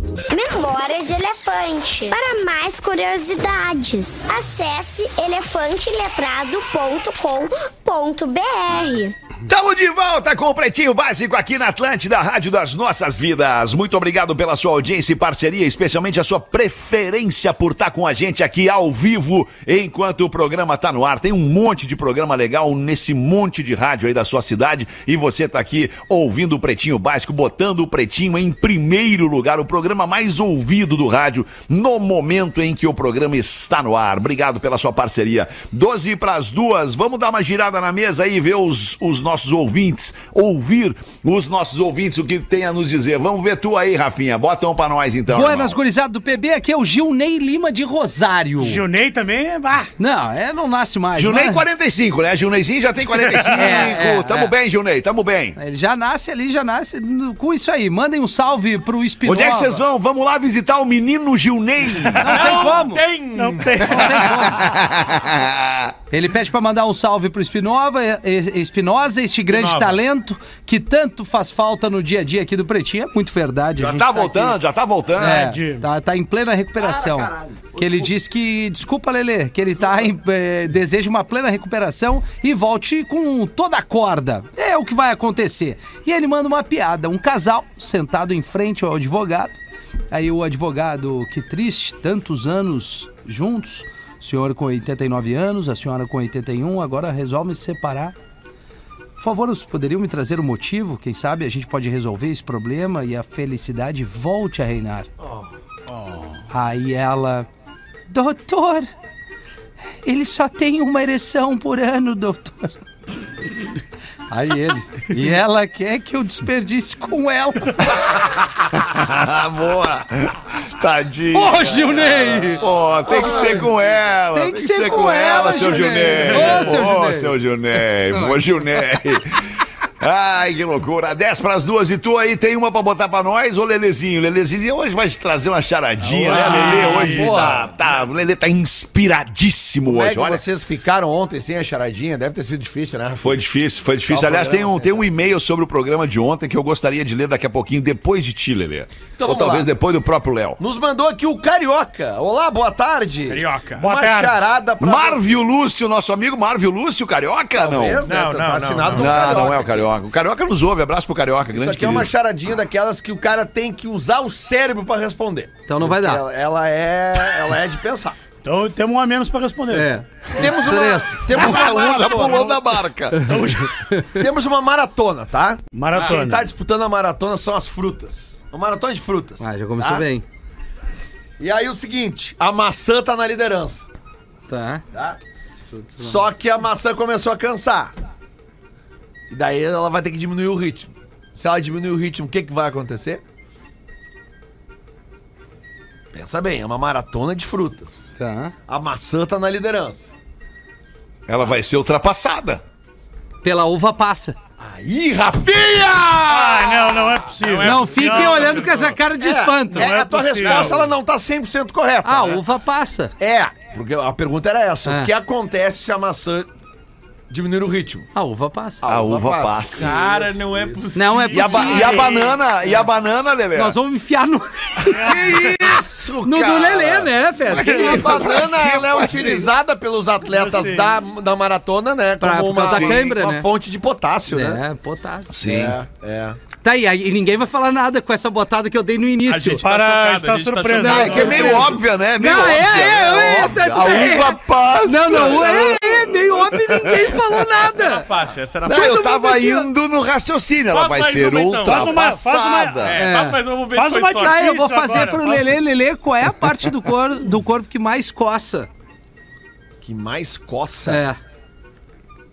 Memória de elefante. Para mais curiosidades, acesse elefanteletrado.com.br. Estamos de volta com o Pretinho Básico aqui na Atlântida, Rádio das Nossas Vidas. Muito obrigado pela sua audiência e parceria, especialmente a sua preferência por estar com a gente aqui ao vivo enquanto o programa está no ar. Tem um monte de programa legal nesse monte de rádio aí da sua cidade e você está aqui ouvindo o Pretinho Básico, botando o Pretinho em primeiro lugar, o programa mais ouvido do rádio no momento em que o programa está no ar. Obrigado pela sua parceria. 12 para as duas, vamos dar uma girada na mesa aí e ver os, os nossos ouvintes, ouvir os nossos ouvintes, o que tem a nos dizer. Vamos ver tu aí, Rafinha. Bota um pra nós então. Buenas, irmão. gurizada do PB, aqui é o Gilney Lima de Rosário. Junei também é. Bah. Não, é, não nasce mais. Junei mas- 45, né? Juneizinho já tem 45. É, é, tamo é. bem, Junei, tamo bem. Ele já nasce ali, já nasce no- com isso aí. Mandem um salve pro Espinosa. Onde é que vocês vão? Vamos lá visitar o menino Gilney. Não tem como. Tem! Não tem. Não tem como. Ele pede pra mandar um salve pro Espinova, e- e- Espinosa, este grande Espinova. talento que tanto faz falta no dia a dia aqui do Pretinho. É muito verdade. a já gente tá aqui- voltando, já tá voltando. É, Di. tá, tá em plena recuperação. que ele diz que, desculpa, Lelê, que ele tá em, eh, deseja uma plena recuperação e volte com toda a corda. É o que vai acontecer. E ele manda uma piada. Um casal sentado em frente ao advogado. Aí o advogado, que triste, tantos anos juntos. O senhor com 89 anos, a senhora com 81, agora resolve se separar. Por favor, vocês poderiam me trazer o motivo? Quem sabe a gente pode resolver esse problema e a felicidade volte a reinar. Aí ela. Doutor, ele só tem uma ereção por ano, doutor. Aí ele. E ela quer que eu desperdice com ela. Ah, boa. Tadinho. Ô, Gilney! Pô, tem que ser com ela. Tem que ser com ela, seu Gilney. Gilney. Ô, seu Gilney. Ô, seu Gilney. Ô, Gilney. Ai, que loucura. 10 pras duas e tu aí tem uma pra botar pra nós, ô Lelezinho? Lelezinho hoje vai te trazer uma charadinha, né, Lele? Hoje tá, tá, o Lele tá inspiradíssimo Como é hoje, que olha. vocês ficaram ontem sem a charadinha? Deve ter sido difícil, né? Foi difícil, foi difícil. Só o Aliás, tem programa, um, tem um e-mail sobre o programa de ontem que eu gostaria de ler daqui a pouquinho, depois de ti, Lelê. Então Ou vamos talvez lá. depois do próprio Léo. Nos mandou aqui o Carioca. Olá, boa tarde. Carioca. Uma Boa tarde. charada pra Marvio Lúcio, nosso amigo Marvio Lúcio, carioca? Não. Talvez, né? Não, Tá- não, tá assinado Não, como Carioca. não é o Carioca. O Carioca nos ouve. Abraço pro Carioca, grande Isso aqui é uma querido. charadinha daquelas que o cara tem que usar o cérebro pra responder. Então não vai dar. Ela, ela é, ela é de pensar. Então temos um a menos pra responder. É. Temos uma- Três. Temos uma Ela pulou maratona. da barca. Temos uma maratona, tá? Maratona. Quem tá disputando a maratona são as frutas. É Uma maratona de frutas. Ah, já começou tá? bem. E aí o seguinte, a maçã tá na liderança. Tá. Só que a maçã começou a cansar. E daí ela vai ter que diminuir o ritmo. Se ela diminuir o ritmo, o que, que vai acontecer? Pensa bem, é uma maratona de frutas. Tá. A maçã tá na liderança. Ela vai ser ultrapassada. Pela uva passa. Aí, Rafinha! Ah, não, não é possível. Não fiquem olhando com essa cara de espanto. É, não é a tua possível. resposta ela não tá 100% correta. Ah, né? uva passa. É, porque a pergunta era essa. É. O que acontece se a maçã diminuir o ritmo? A uva passa. Ah, A uva passa. Cara, não é possível. Não é E a, ba- Sim. e a banana, e a banana, Lelê? Nós vamos enfiar no, Que isso, no do cara? Lelê, né, Fede? Que A isso? banana ela é fazer utilizada pelos atletas da, da maratona, né? Pra- como por causa uma, da cãibra, uma né? fonte de potássio, né? É, potássio. Sim. é. Tá aí, aí ninguém vai falar nada com essa botada que eu dei no A início. gente tá Para, chocado, tá a gente tá surpreso. chocado. Não, É que é meio óbvia, né? Meio Não, é, óbvia, é, né? é, Óbvia. tá- A uva passa. Não, não, é, é meio óbvio e ninguém falou nada. é Fácil, essa era Não, fácil. eu tava aqui, ó. indo no raciocínio. Ela Faz vai mais ser uma, então. Faz uma- faz uma- ultrapassada. É, É. faz mais uma, vamos ver Faz se uma foi sorte. Tá, eu vou Isso fazer agora, pro faz. Lelê. Lelê, qual é a parte do, cor, do corpo que mais coça? Que mais Tá. coça. É.